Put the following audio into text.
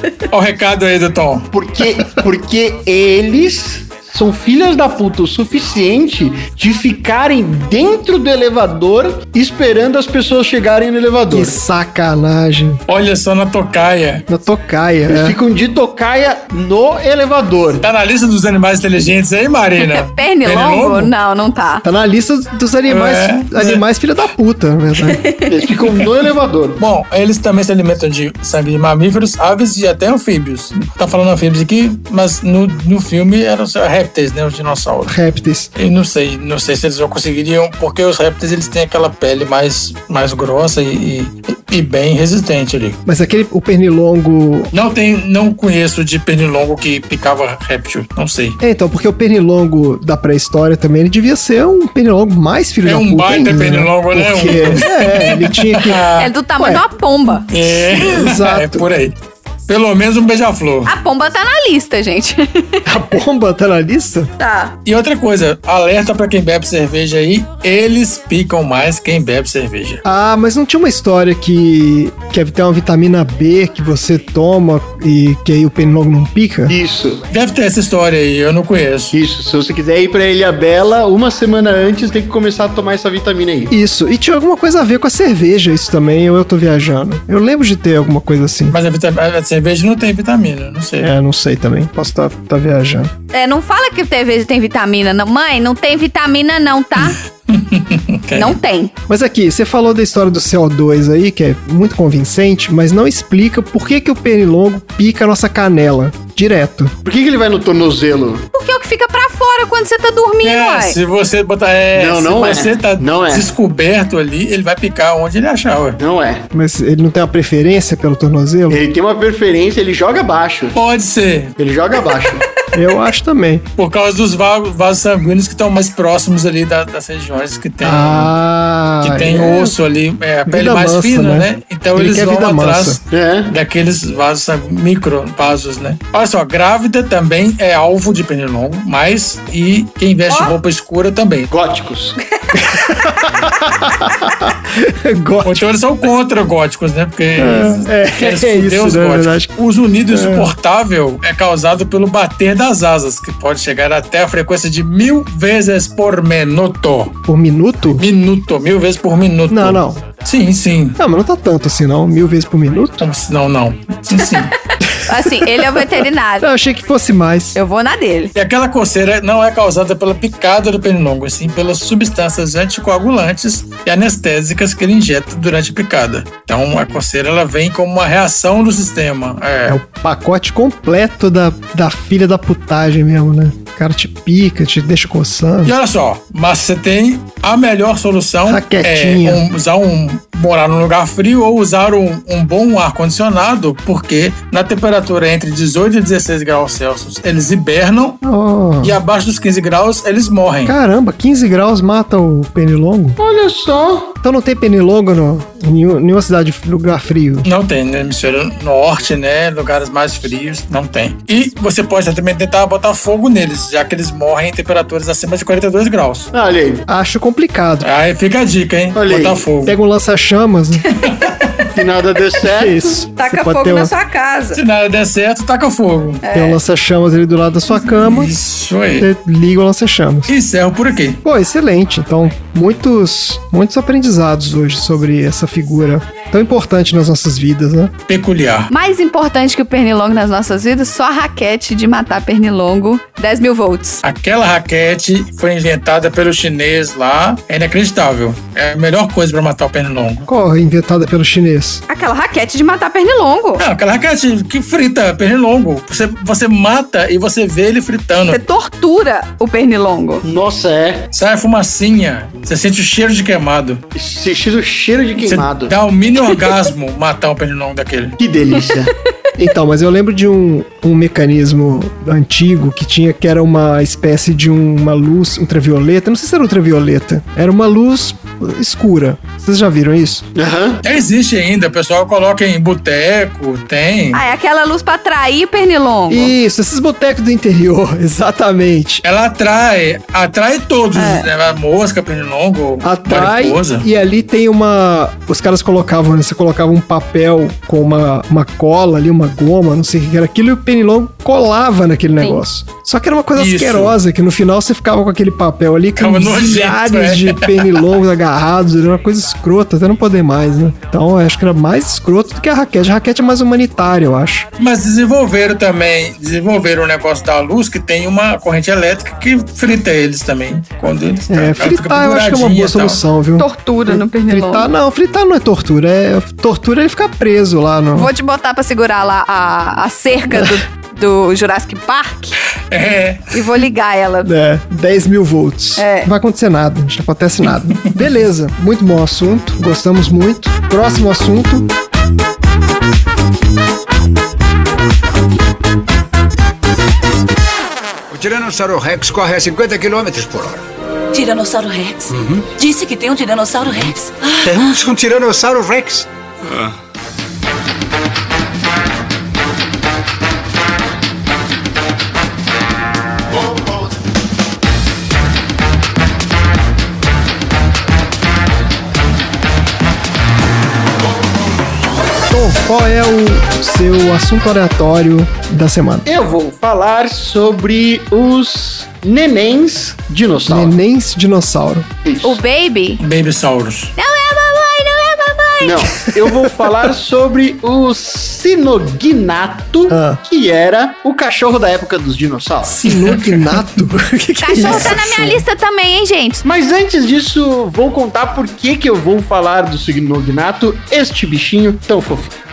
Olha o recado aí do Tom. porque, porque eles são filhas da puta o suficiente de ficarem dentro do elevador esperando as pessoas chegarem no elevador. Que sacanagem. Olha só na tocaia. Na tocaia, Eles né? ficam de tocaia no elevador. Tá na lista dos animais inteligentes aí, Marina? Pernilongo? Não, não tá. Tá na lista dos animais, É. animais filha da puta, na verdade. Eles ficam no elevador. Bom, eles também se alimentam de sangue de mamíferos, aves e até anfíbios. Tá falando anfíbios aqui, mas no, no filme eram só répteis, né? Os dinossauros. Répteis. Eu não sei, não sei se eles vão conseguiriam, porque os répteis eles têm aquela pele mais, mais grossa e, e, e bem resistente ali. Mas aquele, o pernilongo... Não tem, não conheço de pernilongo que picava réptil, não sei. É, então, porque o pernilongo da pré-história também, ele devia ser um pernilongo mais filho É da um puta baita ainda, pernilongo, né? Porque, é, ele tinha que... É do tamanho Ué. de uma pomba. É, Exato. é por aí. Pelo menos um beija-flor. A pomba tá na lista, gente. A bomba tá na lista? tá. E outra coisa, alerta pra quem bebe cerveja aí, eles picam mais quem bebe cerveja. Ah, mas não tinha uma história que, que tem uma vitamina B que você toma e que aí o pernilongo não pica? Isso, Deve ter essa história aí, eu não conheço. isso. Se você quiser ir pra Ilha Bela, uma semana antes tem que começar a tomar essa vitamina aí. Isso, e tinha alguma coisa a ver com a cerveja isso também, ou eu tô viajando. Eu lembro de ter alguma coisa assim. Mas a, vita- a cerveja não tem vitamina, não sei. É, não sei também. Posso estar viajando. É, não fala que TV tem vitamina, não. Mãe, não tem vitamina, não, tá? Ok. Não tem. Mas aqui, você falou da história do CO2 aí, que é muito convincente, mas não explica por que, que o pernilongo pica a nossa canela direto. Por que, que ele vai no tornozelo? Porque é o que fica pra fora quando você tá dormindo, É, ué. se você botar. É, Não, se não é. você tá Não é. descoberto ali, ele vai picar onde ele achar, ué. Não é. Mas ele não tem uma preferência pelo tornozelo? É. Ele tem uma preferência, ele joga baixo. Pode ser, Ele joga baixo. Eu acho também. por causa dos va- vasos sanguíneos que estão mais próximos ali da- das regiões que tem. Ah. que tem é. osso ali, é a pele Vida mais mansa, fina, né? né? Então Ele eles quer vão vida atrás mansa. é. daqueles vasos sangu- micro vasos, né? Olha só, grávida também é alvo de pernilongo, mas e quem veste roupa escura também. Góticos. Gosto. Ou Então eles são contra góticos, né? Porque eles é, querem é fuder isso, os né, é. na verdade. góticos. O zunido insuportável é causado pelo bater das asas, que pode chegar até a frequência de mil vezes por minuto. Por minuto? Minuto, mil vezes por minuto. Não, não. Sim, sim. Não, mas não tá tanto assim, não. Mil vezes por minuto? Como se- Não, não. Sim, sim. Assim, ele é o veterinário. Não, achei que fosse mais. É. Eu vou na dele. E aquela coceira não é causada pela picada do pernilongo, e sim pelas substâncias anticoagulantes e anestésicas que ele injeta durante a picada. Então a coceira ela vem como uma reação do sistema. É, É o pacote completo da, da filha da putagem mesmo, né? O cara te pica, te deixa coçando. E olha só, mas você tem a melhor solução Tá quietinha. é um- usar um morar num lugar frio ou usar um, um bom ar condicionado, porque na temperatura entre 18 e 16 graus Celsius eles hibernam Oh. e abaixo dos 15 graus eles morrem. Caramba, 15 graus mata o pernilongo? Olha só. Então não tem pernilongo no, em nenhum- nenhuma cidade, lugar frio. Não tem, no hemisfério norte, né? Lugares mais frios, não tem. E você pode também tentar botar fogo neles, já que eles morrem em temperaturas acima de 42 graus. Olha aí. Acho complicado. Aí fica a dica, hein? Olha aí, botar fogo. Pega um lança-chamas, né? Se nada der certo. Isso. Taca Você pode fogo ter um, na sua É. casa. Se nada der certo, taca fogo. Tem um lança-chamas ali do lado da sua cama, Isso aí. você liga o lança-chamas. Encerro por aqui. Pô, excelente. Então, muitos, muitos aprendizados hoje sobre essa figura tão importante nas nossas vidas, né? Peculiar. Mais importante que o pernilongo nas nossas vidas, só a raquete de matar pernilongo, 10 mil volts. Aquela raquete foi inventada pelo chinês lá. É inacreditável. É a melhor coisa pra matar o pernilongo. Qual é inventada pelo chinês? Aquela raquete de matar pernilongo. Não, aquela raquete que frita pernilongo. Você, você mata e você vê ele fritando. Você tortura o pernilongo. Nossa, é. Sai a fumacinha. Você sente o cheiro de queimado. Senti o cheiro de Você queimado. dá um mini orgasmo matar o pernilongo daquele. Que delícia. Então, mas eu lembro de um, um mecanismo antigo que tinha que era uma espécie de um- uma luz ultravioleta. Não sei se era ultravioleta. Era uma luz escura. Vocês já viram isso? Aham. Já existe ainda. O pessoal coloca em boteco, tem. Ah, é aquela luz pra atrair pernilongo. Isso, esses botecos do interior, exatamente. Ela atrai, atrai todos, né? mosca, pernilongo, Atrai mariposa. e ali tem uma. Os caras colocavam, né? Você colocava um papel com uma, uma cola ali, uma goma, não sei o que era aquilo, e o penilongo colava naquele negócio. Só que era uma coisa Isso. asquerosa, que no final você ficava com aquele papel ali com Ficava nojento, milhares né? de penilongos agarrados, era uma coisa escrota, até não poder mais, né? Então eu acho que era mais escroto do que a raquete. A raquete é mais humanitária, eu acho. Mas desenvolveram também, desenvolveram o negócio da luz que tem uma corrente elétrica que frita eles também. Quando eles É, ela fritar eu acho que é penduradinha uma boa e tal. solução, viu? Tortura no pernilongo. Fritar não, fritar não é tortura, é tortura é ele ficar preso lá no. Vou te botar pra segurar lá a, a cerca do, do Jurassic Park É, e vou ligar ela. É, 10 mil volts. É. Não vai acontecer nada, não acontece nada. Beleza, muito bom o assunto, gostamos muito. Próximo assunto. O Tiranossauro Rex corre a 50 km por hora. Tiranossauro Rex. Disse que tem um Tiranossauro Rex. Ah, Temos um Tiranossauro Rex. Tom, qual é o seu assunto aleatório da semana? Eu vou falar sobre os nenéns dinossauro. Nenéns dinossauro. Isso. O Baby? Baby Saurus. Não é a mamãe, não é a mamãe. Não, eu vou falar sobre o Sinognato, Ah. que era o cachorro da época dos dinossauros. Sinognato? O que, que é Cachorro isso? tá na minha lista também, hein, gente? Mas antes disso, vou contar por que, que eu vou falar do Sinognato, este bichinho tão fofinho.